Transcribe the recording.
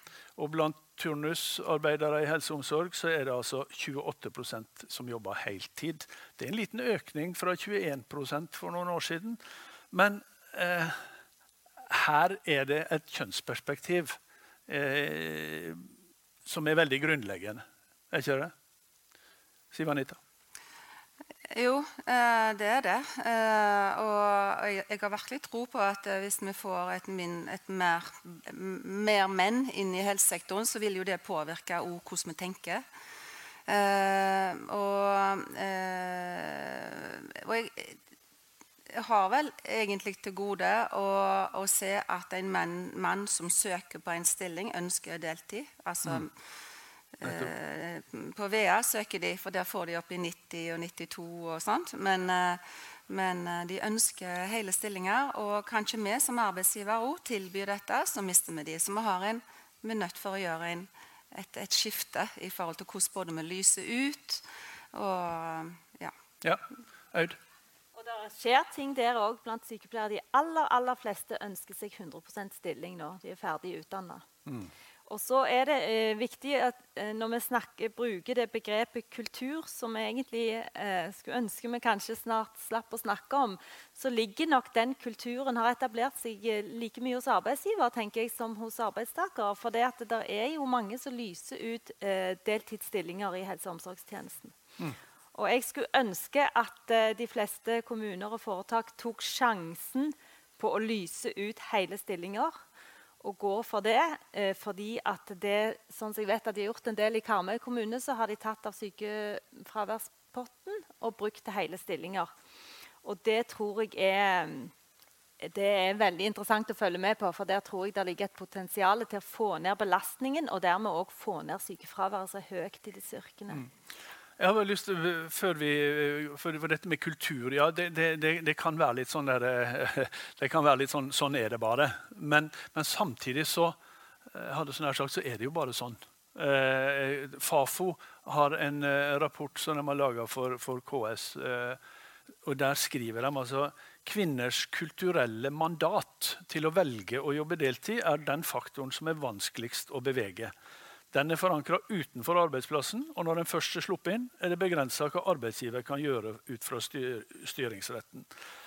Og blant turnusarbeidere i helse og omsorg så er det altså 28% som jobber heltid. Det er en liten økning fra 21% for noen år siden. Men eh, her er det et kjønnsperspektiv eh, som er veldig grunnleggende. Er ikke det? Siv Anita? Jo, eh, det er det. Eh, og jeg har virkelig tro på at eh, hvis vi får et, min, et mer, mer, menn inn i helsesektoren, så vil jo det påvirke hvordan vi tenker. Og, og jeg, jeg har vel egentlig til gode å, å se at en mann, mann, som søker på en stilling, ønsker deltid. Altså mm på VEA søker de, for der får de opp i 90 og 92 og sånt. Men, eh, men eh, de ønsker hele stillinger. Og kanskje vi som arbeidsgiver òg tilbyr dette, så mister vi de. Så vi, har en, vi er nødt for å gjøre en, et, et, skifte i forhold til hvordan både vi lyser ut og ja. ja. Aud? Og det skjer ting der òg blant sykepleiere. De aller, aller fleste ønsker seg 100 stilling nå. De er ferdig utdanna. Mm. Og så er det eh, viktig at eh, når vi snakker, bruker det begrepet kultur, som vi egentlig eh, skulle ønske vi kanskje snart slapp å snakke om, så ligger nok den kulturen har etablert seg eh, like mye hos arbeidsgiver tenker jeg, som hos arbeidstakere. For det, at det er jo mange som lyser ut eh, deltidsstillinger i helse- og omsorgstjenesten. Mm. Og jeg skulle ønske at eh, de fleste kommuner og foretak tok sjansen på å lyse ut hele stillinger og går for det. Eh, fordi at det, sånn som jeg vet at de har gjort en del i Karmøy kommune, så har de tatt av sykefraværspotten og brukt til hele stillinger. Og det tror jeg er det er veldig interessant å følge med på. For der tror jeg det ligger et potensial til å få ned belastningen og dermed òg få ned sykefraværet så høyt i disse yrkene. Mm. Jeg har lyst til, før vi, for, for dette med kultur ja, det, det, det, kan være litt sånn der, det kan være litt sånn, sånn er det bare. Men, men samtidig så, eh, sånn sagt, så er det jo bare sånn. Eh, Fafo har en eh, rapport som de har laga for, for, KS, eh, og Der skriver de altså kvinners kulturelle mandat til å velge å jobbe deltid er den faktoren som er vanskeligst å bevege. Den er forankra utenfor arbeidsplassen, og når den først er sluppet inn, er det begrensa hva arbeidsgiver kan gjøre ut fra styr styringsretten.